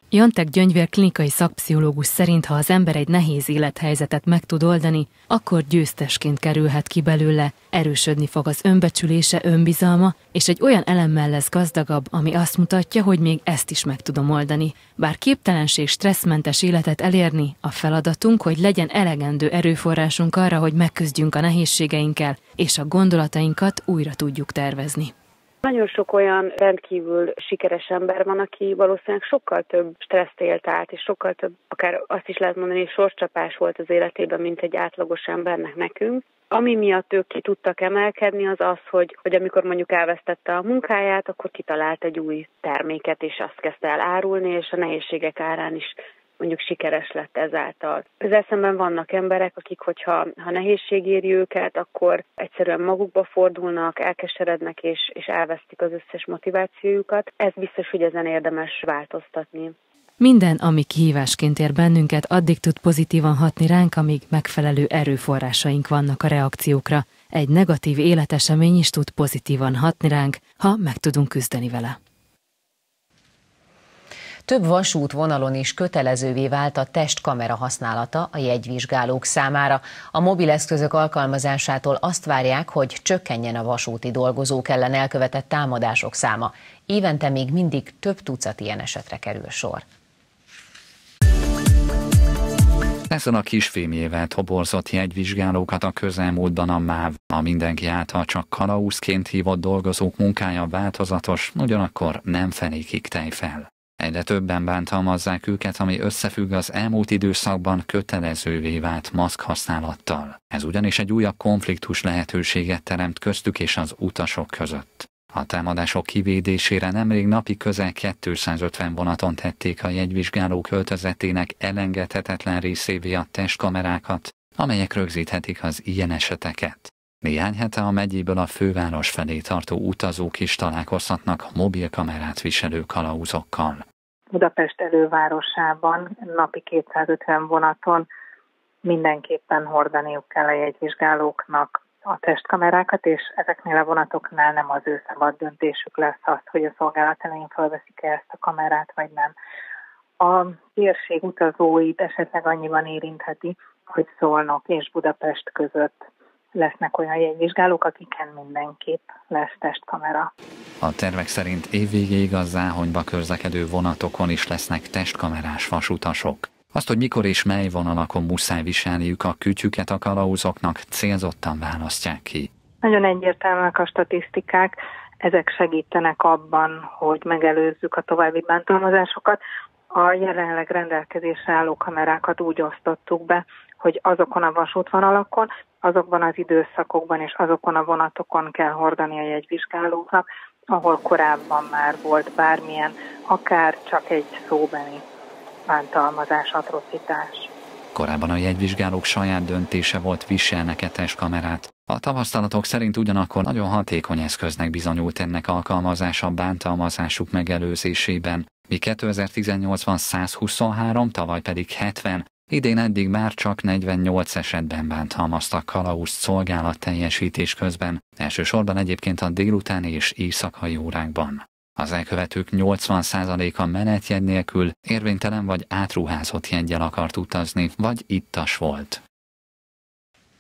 Jantek Gyöngyvér klinikai szakpszichológus szerint, ha az ember egy nehéz élethelyzetet meg tud oldani, akkor győztesként kerülhet ki belőle, erősödni fog az önbecsülése, önbizalma, és egy olyan elemmel lesz gazdagabb, ami azt mutatja, hogy még ezt is meg tudom oldani. Bár képtelenség stresszmentes életet elérni, a feladatunk, hogy legyen elegendő erőforrásunk arra, hogy megküzdjünk a nehézségeinkkel, és a gondolatainkat újra tudjuk tervezni. Nagyon sok olyan rendkívül sikeres ember van, aki valószínűleg sokkal több stresszt élt át, és sokkal több, akár azt is lehet mondani, hogy sorscsapás volt az életében, mint egy átlagos embernek nekünk. Ami miatt ők ki tudtak emelkedni, az az, hogy, hogy amikor mondjuk elvesztette a munkáját, akkor kitalált egy új terméket, és azt kezdte el árulni, és a nehézségek árán is mondjuk sikeres lett ezáltal. Ezzel szemben vannak emberek, akik, hogyha ha nehézség éri őket, akkor egyszerűen magukba fordulnak, elkeserednek és, és elvesztik az összes motivációjukat. Ez biztos, hogy ezen érdemes változtatni. Minden, ami kihívásként ér bennünket, addig tud pozitívan hatni ránk, amíg megfelelő erőforrásaink vannak a reakciókra. Egy negatív életesemény is tud pozitívan hatni ránk, ha meg tudunk küzdeni vele. Több vasútvonalon is kötelezővé vált a testkamera használata a jegyvizsgálók számára. A mobileszközök alkalmazásától azt várják, hogy csökkenjen a vasúti dolgozók ellen elkövetett támadások száma. Évente még mindig több tucat ilyen esetre kerül sor. Ezen a kisfilmjével toborzott jegyvizsgálókat a közelmúltban a MÁV. A mindenki által csak kalauzként hívott dolgozók munkája változatos, ugyanakkor nem fenékig tej fel. Egyre többen bántalmazzák őket, ami összefügg az elmúlt időszakban kötelezővé vált maszk használattal. Ez ugyanis egy újabb konfliktus lehetőséget teremt köztük és az utasok között. A támadások kivédésére nemrég napi közel 250 vonaton tették a jegyvizsgáló költözetének elengedhetetlen részévé a testkamerákat, amelyek rögzíthetik az ilyen eseteket. Néhány hete a megyéből a főváros felé tartó utazók is találkozhatnak mobilkamerát viselő kalauzokkal. Budapest elővárosában napi 250 vonaton mindenképpen hordaniuk kell a jegyvizsgálóknak a testkamerákat, és ezeknél a vonatoknál nem az ő szabad döntésük lesz az, hogy a szolgálat elején felveszik-e ezt a kamerát, vagy nem. A térség utazóit esetleg annyiban érintheti, hogy Szolnok és Budapest között lesznek olyan jegyvizsgálók, akiken mindenképp lesz testkamera. A tervek szerint évvégéig a záhonyba közlekedő vonatokon is lesznek testkamerás vasutasok. Azt, hogy mikor és mely vonalakon muszáj viselniük a kütyüket a kalauzoknak, célzottan választják ki. Nagyon egyértelműek a statisztikák, ezek segítenek abban, hogy megelőzzük a további bántalmazásokat. A jelenleg rendelkezésre álló kamerákat úgy osztottuk be, hogy azokon a vasútvonalakon, azokban az időszakokban és azokon a vonatokon kell hordani a jegyvizsgálóknak, ahol korábban már volt bármilyen, akár csak egy szóbeni bántalmazás, atrocitás. Korábban a jegyvizsgálók saját döntése volt viselnek etes kamerát. A tapasztalatok szerint ugyanakkor nagyon hatékony eszköznek bizonyult ennek alkalmazása bántalmazásuk megelőzésében, mi 2018-ban 123, tavaly pedig 70, Idén eddig már csak 48 esetben bántalmaztak kalauzt szolgálat teljesítés közben, elsősorban egyébként a délutáni és éjszakai órákban. Az elkövetők 80%-a menetjegy nélkül érvénytelen vagy átruházott jeggyel akart utazni, vagy ittas volt.